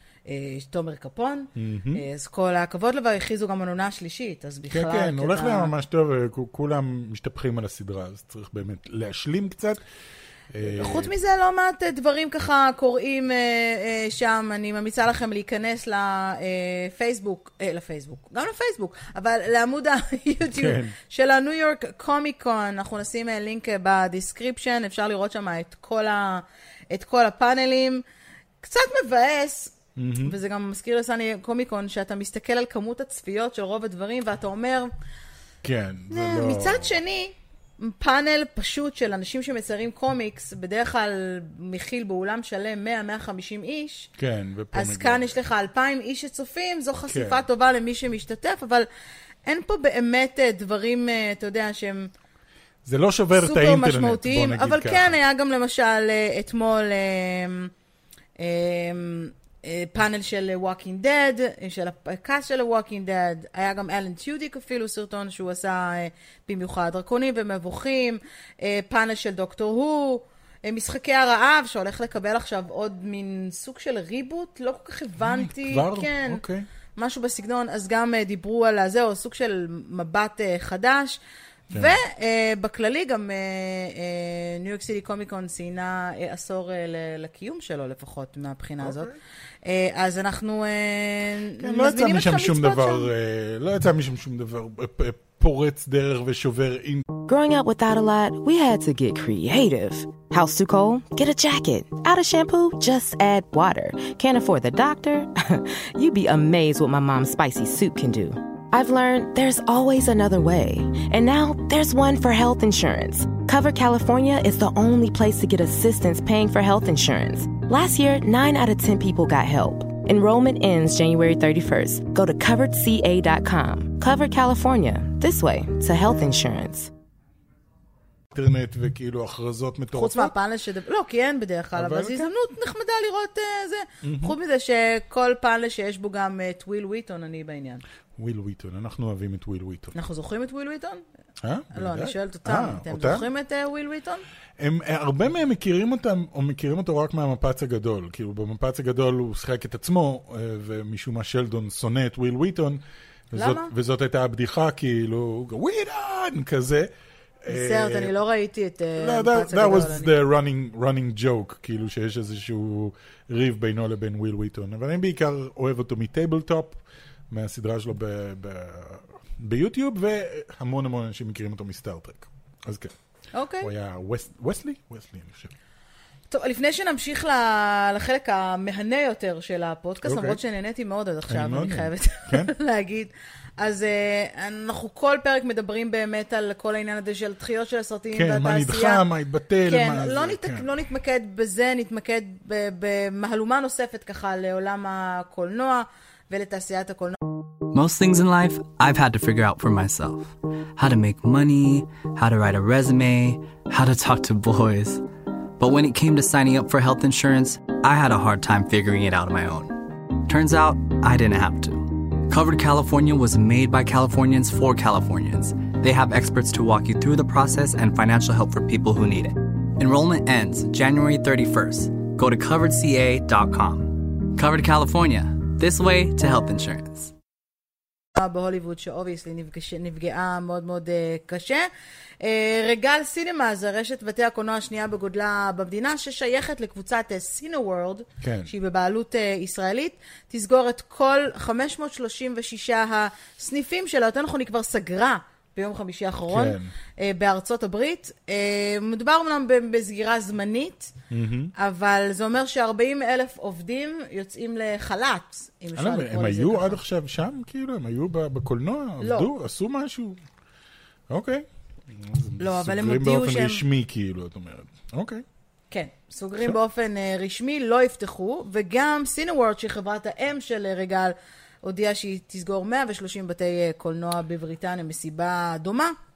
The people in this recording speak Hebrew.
אה, תומר קפון. אה, אז כל הכבוד לו, והכריזו גם על עונה שלישית, אז בכלל... כן, כן, הולך ככה- להם ממש טוב, אה, כו- כולם משתפכים על הסדרה, אז צריך באמת להשלים קצת. אה, חוץ מזה, לא מעט אה, דברים ככה קורים אה, אה, שם. אני ממליצה לכם להיכנס לפייסבוק, אה, לפייסבוק, גם לפייסבוק, אבל לעמוד היוטיוב כן. של הניו יורק קומיקון. אנחנו נשים אה, לינק אה, בדיסקריפשן, אפשר לראות שם את כל, ה, את כל הפאנלים. קצת מבאס. וזה גם מזכיר לסני קומיקון, שאתה מסתכל על כמות הצפיות של רוב הדברים, ואתה אומר, כן, זה אה, לא... מצד שני, פאנל פשוט של אנשים שמציירים קומיקס, בדרך כלל מכיל באולם שלם 100-150 איש, כן, ופה אז מגיע. כאן יש לך 2,000 איש שצופים, זו חשיפה כן. טובה למי שמשתתף, אבל אין פה באמת אה, דברים, אה, אתה יודע, שהם זה לא שובר את סופר האינטרנט, בוא משמעותיים, נגיד ככה. אבל כן, היה גם למשל אה, אתמול אה, אה, אה, פאנל של Walking Dead, אה, של הקאסט של ה-Walking Dead, היה גם אלן טיודיק אפילו סרטון שהוא עשה אה, במיוחד דרקונים ומבוכים, אה, פאנל של דוקטור הו. אה, משחקי הרעב, שהולך לקבל עכשיו עוד מין סוג של ריבוט, לא כל כך הבנתי, אה, כבר? כן. אוקיי. משהו בסגנון, אז גם אה, דיברו על הזהו, סוג של מבט אה, חדש. כן. ובכללי גם אה, ניו יורק סיטי קומיקון ציינה אה, עשור אה, ל- לקיום שלו לפחות מהבחינה הזאת. אה, אז אנחנו אה, אוקיי. כן, לא יצא מזמינים אתכם משם שום לצפות דבר, שם. אה, לא יצא משם שום דבר אה, אה, פורץ דרך ושובר אינטרנט. Growing up without a lot, we had to get creative. House too cold? Get a jacket. Out of shampoo? Just add water. Can't afford the doctor? You'd be amazed what my mom's spicy soup can do. I've learned there's always another way, and now there's one for health insurance. Cover California is the only place to get assistance paying for health insurance. Last year, 9 out of 10 people got help. Enrollment ends January 31st. Go to coveredca.com. Cover California, this way to health insurance. אינטרנט וכאילו הכרזות מטורפות. חוץ מהפאנל שדבר, לא, כי אין בדרך כלל, אבל אבל זו כן. הזדמנות נחמדה לראות אה, זה. חוץ מזה שכל פאנל שיש בו גם אה, את וויל וויטון, אני בעניין. וויל וויטון, אנחנו אוהבים את וויל וויטון. אנחנו זוכרים את וויל וויטון? אה? לא, אני בוודאי. שואלת אה, אותם, אתם אותה? זוכרים את אה, וויל וויטון? הם, אה, הרבה מהם מכירים אותם, או מכירים אותו רק מהמפץ הגדול. כאילו, במפץ הגדול הוא שיחק את עצמו, אה, ומשום מה שלדון שונא את וויל וויטון. וזאת, למה? וזאת הייתה הבדיחה, כאילו, וויטון! כזה. בסרט, אני לא ראיתי את אה, לא, that, המפץ that הגדול. was אני- the running, running joke, כאילו שיש איזשהו ריב בינו לבין וויל וויטון. אבל אני בעיקר אוהב אותו מטייבל טופ, מהסדרה שלו ב, ב, ביוטיוב, והמון המון אנשים מכירים אותו מסטארט-טרק. אז כן, אוקיי. הוא היה וס, וסלי? וסלי, אני חושב. טוב, לפני שנמשיך ל- לחלק המהנה יותר של הפודקאסט, אוקיי. למרות שנהניתי מאוד עד עכשיו, מאוד אני נהנה. חייבת כן. להגיד. אז אה, אנחנו כל פרק מדברים באמת על כל העניין הזה של דחיות של הסרטים כן, מה והתעשייה. נדחה, מה התבטל, כן, מה לא, זה, נת... כן. לא נתמקד בזה, נתמקד ב- במהלומה נוספת ככה לעולם הקולנוע ולתעשיית הקולנוע. Most things in life, I've had to figure out for myself how to make money, how to write a resume, how to talk to boys. But when it came to signing up for health insurance, I had a hard time figuring it out on my own. Turns out, I didn't have to. Covered California was made by Californians for Californians. They have experts to walk you through the process and financial help for people who need it. Enrollment ends January 31st. Go to coveredca.com. Covered California, this way to health insurance. בהוליווד, שאובייסלי נפגש- נפגעה מאוד מאוד אה, קשה. אה, רגל סינמה זה רשת בתי הקולנוע השנייה בגודלה במדינה, ששייכת לקבוצת סינו וורד, כן. שהיא בבעלות אה, ישראלית, תסגור את כל 536 הסניפים שלה, יותר נכון, היא כבר סגרה. ביום חמישי האחרון, כן. אה, בארצות הברית. אה, מדובר אמנם ב- בסגירה זמנית, אבל זה אומר ש-40 אלף עובדים יוצאים לחל"ת, אם אפשר לקרוא אה, למה, לזה הם היו ככה. עד עכשיו שם, כאילו? הם היו ב- בקולנוע? לא. עבדו? עשו משהו? אוקיי. אז לא, אבל הם סוגרים הודיעו באופן שהם- רשמי, כאילו, את אומרת. אוקיי. כן, סוגרים באופן אה, רשמי, לא יפתחו, וגם סינוורד, שהיא חברת האם של אה, רגל, הודיעה שהיא תסגור 130 בתי אה, קולנוע בבריטניה מסיבה דומה.